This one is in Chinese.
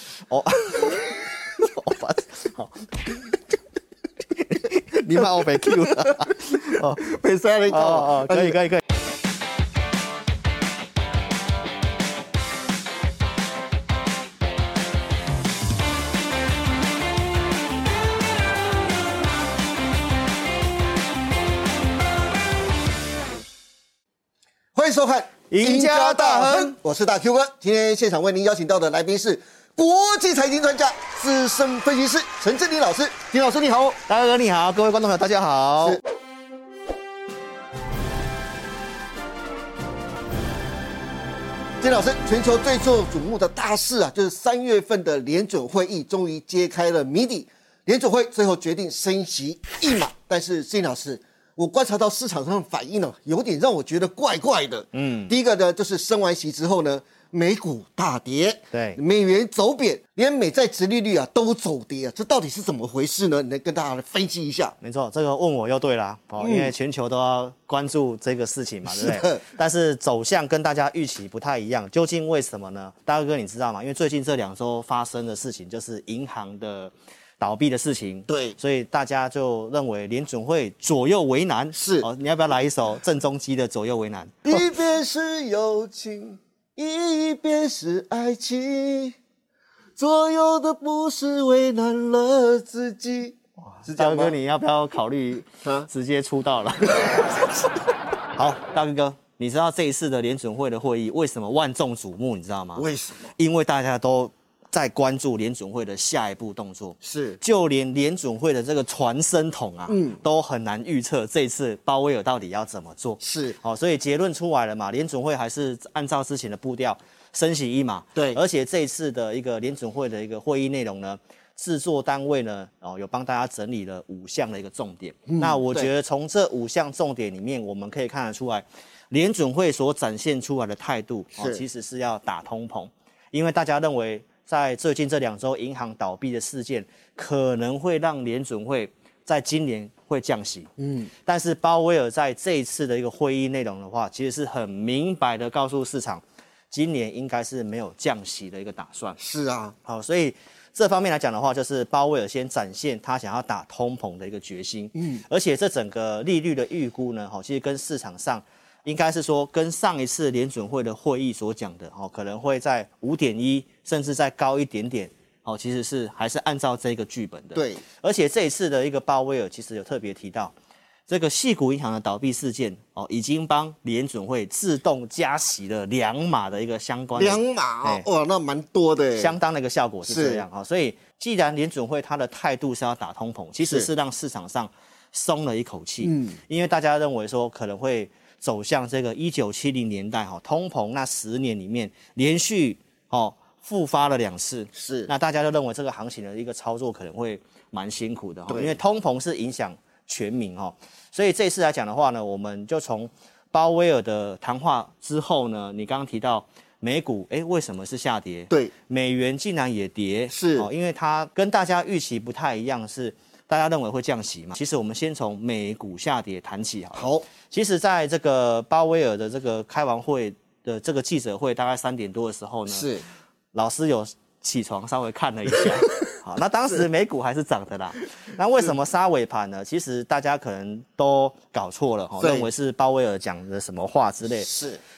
哦，我把好，你把我被 Q 了，哦，被塞了一口，哦哦，可以可以可以。欢迎收看《赢家大亨》，我是大 Q 哥。今天现场为您邀请到的来宾是国际财经专家、资深分析师陈志林老 师。林老师你好哦，大哥你好，各位观众朋友大家好是。金老师，全球最受瞩目的大事啊，就是三月份的联准会议终于揭开了谜底。联准会最后决定升息一码，但是金老师，我观察到市场上的反应呢、有点让我觉得怪怪的。嗯，第一个呢，就是升完息之后呢，美股大跌，对美元走贬，连美债殖利率啊都走跌啊，这到底是怎么回事呢？你能跟大家分析一下？没错，这个问我又对啦，哦，因为全球都要关注这个事情嘛，对不嗯是对的？但是走向跟大家预期不太一样，究竟为什么呢？大哥，你知道吗？因为最近这两周发生的事情就是银行的倒闭的事情，对所以大家就认为联准会左右为难。是哦，你要不要来一首郑中基的《左右为难》？一边是友情，一边是爱情，左右的不是为难了自己。 是这大样哥，吗？你要不要考虑啊直接出道了？ 好，大哥哥，你知道这一次的联准会的会议为什么万众瞩目？你知道吗？为什么？因为大家都在关注联准会的下一步动作，是就连联准会的这个传声筒啊，嗯都很难预测这次鲍威尔到底要怎么做。是好、哦所以结论出来了嘛，联准会还是按照之前的步调升息一码。对而且这一次的一个联准会的一个会议内容呢，制作单位呢，哦，有帮大家整理了五项的一个重点。那我觉得从这五项重点里面，我们可以看得出来，联准会所展现出来的态度，哦，是其实是要打通膨，因为大家认为在最近这两周银行倒闭的事件，可能会让联准会在今年会降息。嗯，但是鲍威尔在这一次的一个会议内容的话，其实是很明白的告诉市场，今年应该是没有降息的一个打算。是啊，好，所以这方面来讲的话，就是鲍威尔先展现他想要打通膨的一个决心。嗯，而且这整个利率的预估呢，哈，其实跟市场上应该是说跟上一次联准会的会议所讲的，哦，可能会在五点一，甚至再高一点点。哦，其实是还是按照这个剧本的。对，而且这一次的一个鲍威尔其实有特别提到，这个系股银行的倒闭事件哦，已经帮联准会自动加息了两码的一个相关的两码哦哎，哇，那蛮多的欸耶。相当的一个效果是是这样啊。所以既然联准会它的态度是要打通膨，其实是嗯是让市场上松了一口气，因为大家认为说可能会走向这个一九七零年代哈哦通膨那十年里面连续哦复发了两次，是那大家都认为这个行情的一个操作可能会蛮辛苦的哈，哦对因为通膨是影响全民哈，所以这次来讲的话呢，我们就从鲍威尔的谈话之后呢，你刚刚提到美股，哎，为什么是下跌？对，美元竟然也跌，是哦，因为它跟大家预期不太一样，是大家认为会降息嘛。其实我们先从美股下跌谈起好了。好，其实，在这个鲍威尔的这个开完会的这个记者会，大概三点多的时候呢，是老师有起床稍微看了一 下。好，那当时美股还是涨的啦。那为什么杀尾盘呢？其实大家可能都搞错了哈，哦对认为是鲍威尔讲的什么话之类的。是，